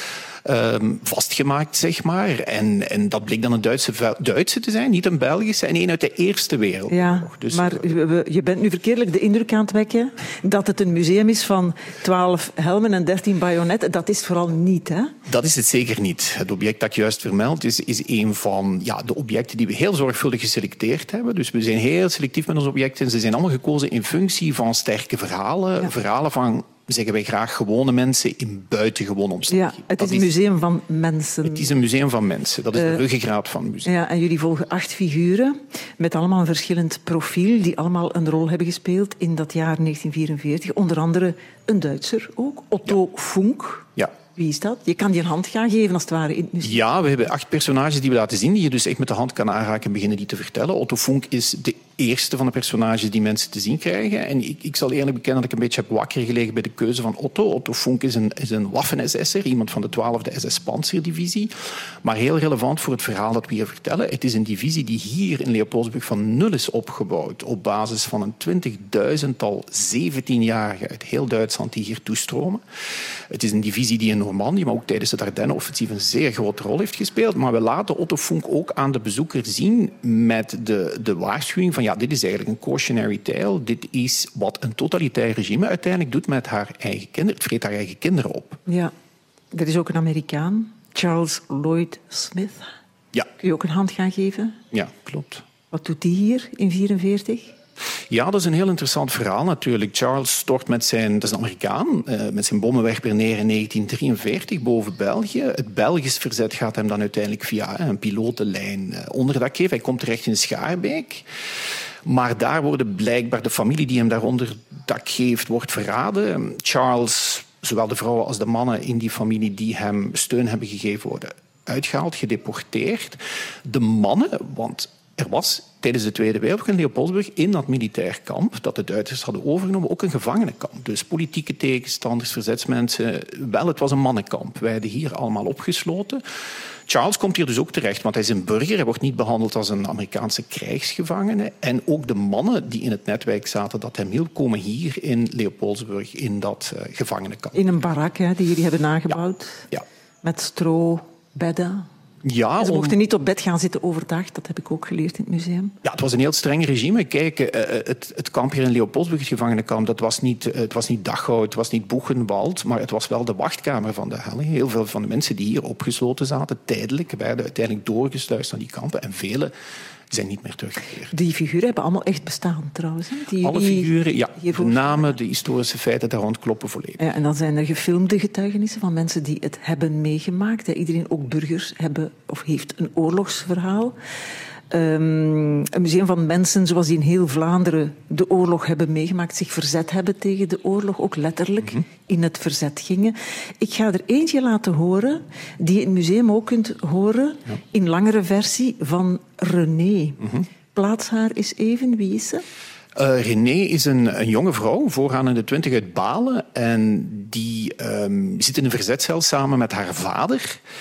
um, vastgemaakt, zeg maar. En, en dat bleek dan een Duitse, Duitse te zijn, niet een Belgische, en een uit de Eerste Wereldoorlog. Ja, dus, maar je bent nu verkeerlijk de indruk aan het wekken dat het een museum is van 12 helmen en 13 bajonetten. Dat is vooral niet, hè? Dat is het zeker niet. Het object dat ik juist vermeld is, is een van ja, de objecten die we heel zorgvuldig geselecteerd hebben. Dus we zijn heel selectief met onze objecten. Ze zijn allemaal gekozen in functie van sterke verhalen. Verhalen van zeggen wij graag gewone mensen in buitengewone omstandigheden. Ja, het is een museum van mensen. Het is een museum van mensen. Dat is de eh, ruggengraat van het museum. Ja, en jullie volgen acht figuren met allemaal een verschillend profiel, die allemaal een rol hebben gespeeld in dat jaar 1944. Onder andere een Duitser ook, Otto ja. Funk. Ja. Wie is dat? Je kan die een hand gaan geven als het ware in het museum. Ja, we hebben acht personages die we laten zien, die je dus echt met de hand kan aanraken en beginnen die te vertellen. Otto Funk is de eerste van de personages die mensen te zien krijgen. En ik, ik zal eerlijk bekennen dat ik een beetje heb wakker gelegen bij de keuze van Otto. Otto Funk is een, is een Waffen-SS'er, iemand van de 12e SS-Panzerdivisie. Maar heel relevant voor het verhaal dat we hier vertellen. Het is een divisie die hier in Leopoldsburg van nul is opgebouwd. Op basis van een 20.000-tal 17-jarigen uit heel Duitsland die hier toestromen. Het is een divisie die in Normandië, maar ook tijdens het Ardennen-offensief een zeer grote rol heeft gespeeld. Maar we laten Otto Funk ook aan de bezoeker zien met de, de waarschuwing van ja, dit is eigenlijk een cautionary tale. Dit is wat een totalitair regime uiteindelijk doet met haar eigen kinderen. Het vreet haar eigen kinderen op. Ja, er is ook een Amerikaan, Charles Lloyd Smith. Ja. Kun je ook een hand gaan geven? Ja, klopt. Wat doet die hier in 1944? Ja, dat is een heel interessant verhaal natuurlijk. Charles stort met zijn, dat is een Amerikaan, uh, met zijn bommenwerper neer in 1943 boven België. Het Belgisch verzet gaat hem dan uiteindelijk via een pilotenlijn uh, onderdak geven. Hij komt terecht in Schaarbeek. Maar daar worden blijkbaar de familie die hem daaronder dak geeft, wordt verraden. Charles, zowel de vrouwen als de mannen in die familie die hem steun hebben gegeven, worden uitgehaald, gedeporteerd. De mannen, want er was tijdens de Tweede Wereldoorlog in Leopoldsburg in dat militair kamp dat de Duitsers hadden overgenomen ook een gevangenenkamp. Dus politieke tegenstanders, verzetsmensen. Wel, het was een mannenkamp. Wij hadden hier allemaal opgesloten. Charles komt hier dus ook terecht, want hij is een burger. Hij wordt niet behandeld als een Amerikaanse krijgsgevangene. En ook de mannen die in het netwerk zaten dat hem hielp, komen hier in Leopoldsburg in dat uh, gevangenenkamp. In een barak hè, die jullie hebben nagebouwd. Ja. Met stro, Ja, ze mochten niet op bed gaan zitten overdag, dat heb ik ook geleerd in het museum. Ja, het was een heel streng regime. Kijk, eh, het, het kamp hier in Leopoldsburg, het gevangenenkamp, dat was niet, het was niet Dachau, het was niet Boegenwald, maar het was wel de wachtkamer van de hel. Heel veel van de mensen die hier opgesloten zaten, tijdelijk, werden uiteindelijk doorgesluist naar die kampen. En vele zijn niet meer teruggekeerd. Die figuren hebben allemaal echt bestaan trouwens. Hè? Die, Alle figuren, ja. De namen, de historische feiten daar rond kloppen volledig. Ja, en dan zijn er gefilmde getuigenissen van mensen die het hebben meegemaakt. Iedereen, ook burgers, hebben of heeft een oorlogsverhaal. Um, een museum van mensen zoals die in heel Vlaanderen de oorlog hebben meegemaakt, zich verzet hebben tegen de oorlog, ook letterlijk mm -hmm. in het verzet gingen. Ik ga er eentje laten horen, die je in het museum ook kunt horen, ja. in langere versie van René. Mm -hmm. Plaats haar eens even, wie is ze? Uh, René is een, een, jonge vrouw, vooraan in de twintig uit Balen. En die um, zit in een verzetcel samen met haar vader,